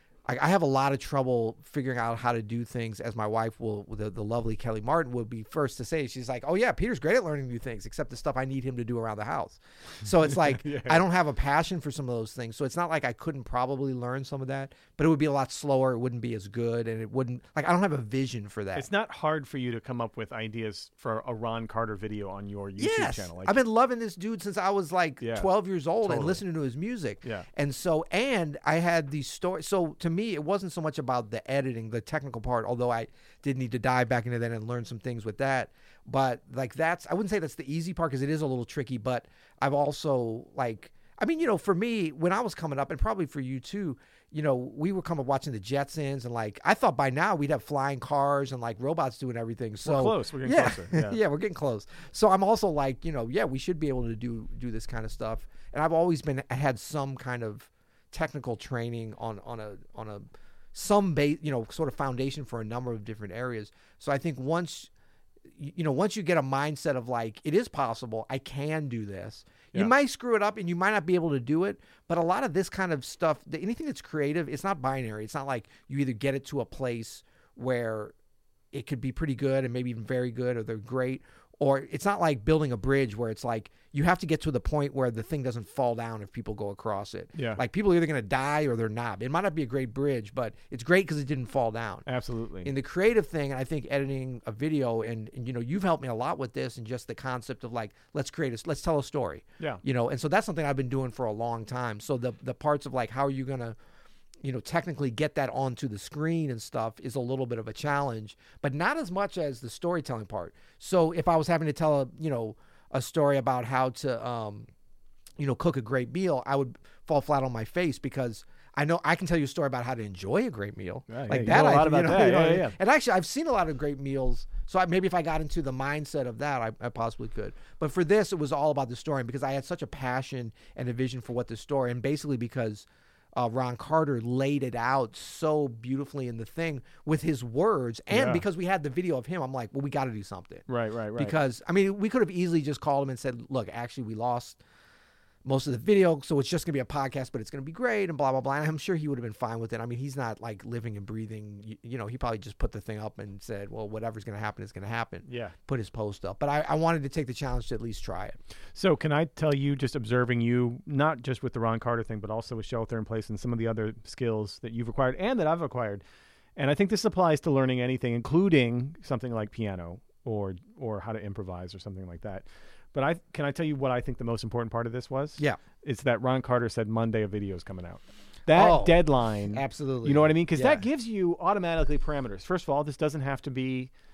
I I have a lot of trouble figuring out how to do things, as my wife will, the, the lovely Kelly Martin, will be first to say. She's like, "Oh yeah, Peter's great at learning new things, except the stuff I need him to do around the house." So it's like I don't have a passion for some of those things. So it's not like I couldn't probably learn some of that, but it would be a lot slower. It wouldn't be as good, and it wouldn't like I don't have a vision for that. It's not hard for you to come up with ideas for a Ron Carter video on your YouTube yes, channel. I've been loving this dude since I was like Yeah, 12 years old and totally. listening to his music. Yeah. And so, and I had these stories. So to me, it wasn't so much about the editing, the technical part, although I did need to dive back into that and learn some things with that. But like that's, I wouldn't say that's the easy part because it is a little tricky, but I've also like, I mean, you know, for me, when I was coming up, and probably for you too, you know, we were coming up watching the Jetsons, and like I thought by now we'd have flying cars and like robots doing everything. So close. We're getting yeah. closer. Yeah. yeah, we're getting close. So I'm also like, you know, yeah, we should be able to do do this kind of stuff. And I've always been I had some kind of technical training on on a on a some base, you know, sort of foundation for a number of different areas. So I think once you you know, once you get a mindset of like, it is possible, I can do this. You Yeah. might screw it up and you might not be able to do it, but a lot of this kind of stuff, the- anything that's creative, it's not binary. It's not like you either get it to a place where it could be pretty good and maybe even very good or they're great, or it's not like building a bridge where it's like you have to get to the point where the thing doesn't fall down if people go across it. Yeah. Like people are either going to die or they're not. It might not be a great bridge, but it's great because it didn't fall down Absolutely. in the creative thing and i think editing a video and, and, you know you've helped me a lot with this and just the concept of like let's create a s- let's tell a story Yeah. you know and so that's something i've been doing for a long time so the the parts of like how are you gonna you know technically get that onto the screen and stuff is a little bit of a challenge but not as much as the storytelling part so if i was having to tell a you know a story about how to um you know cook a great meal i would fall flat on my face because I know I can tell you a story about how to enjoy a great meal. Yeah, yeah, like you that, know a I- lot about you know, that. you know, Yeah, yeah, yeah. And actually, I've seen a lot of great meals. So I, maybe if I got into the mindset of that, I, I possibly could. But for this, it was all about the story because I had such a passion and a vision for what the story, and basically because uh, Ron Carter laid it out so beautifully in the thing with his words, and Yeah. because we had the video of him, I'm like, well, we got to do something. Right, right, right. Because I mean, we could have easily just called him and said, "Look, actually, we lost most of the video, so it's just gonna be a podcast, but it's gonna be great," and blah blah blah. And I'm sure he would have been fine with it. I mean, he's not like living and breathing. You, you know, he probably just put the thing up and said, "Well, whatever's gonna happen is gonna happen." Yeah. Put his post up, but I, I wanted to take the challenge to at least try it. So can I tell you, just observing you, not just with the Ron Carter thing, but also with shelter in place and some of the other skills that you've acquired and that I've acquired, and I think this applies to learning anything, including something like piano or or how to improvise or something like that. But I can I tell you what I think the most important part of this was? Yeah. it's that Ron Carter said Monday a video's coming out. That Oh, deadline, Mm. absolutely. You know what I mean? Because Yeah. that gives you automatically parameters. First of all, this doesn't have to be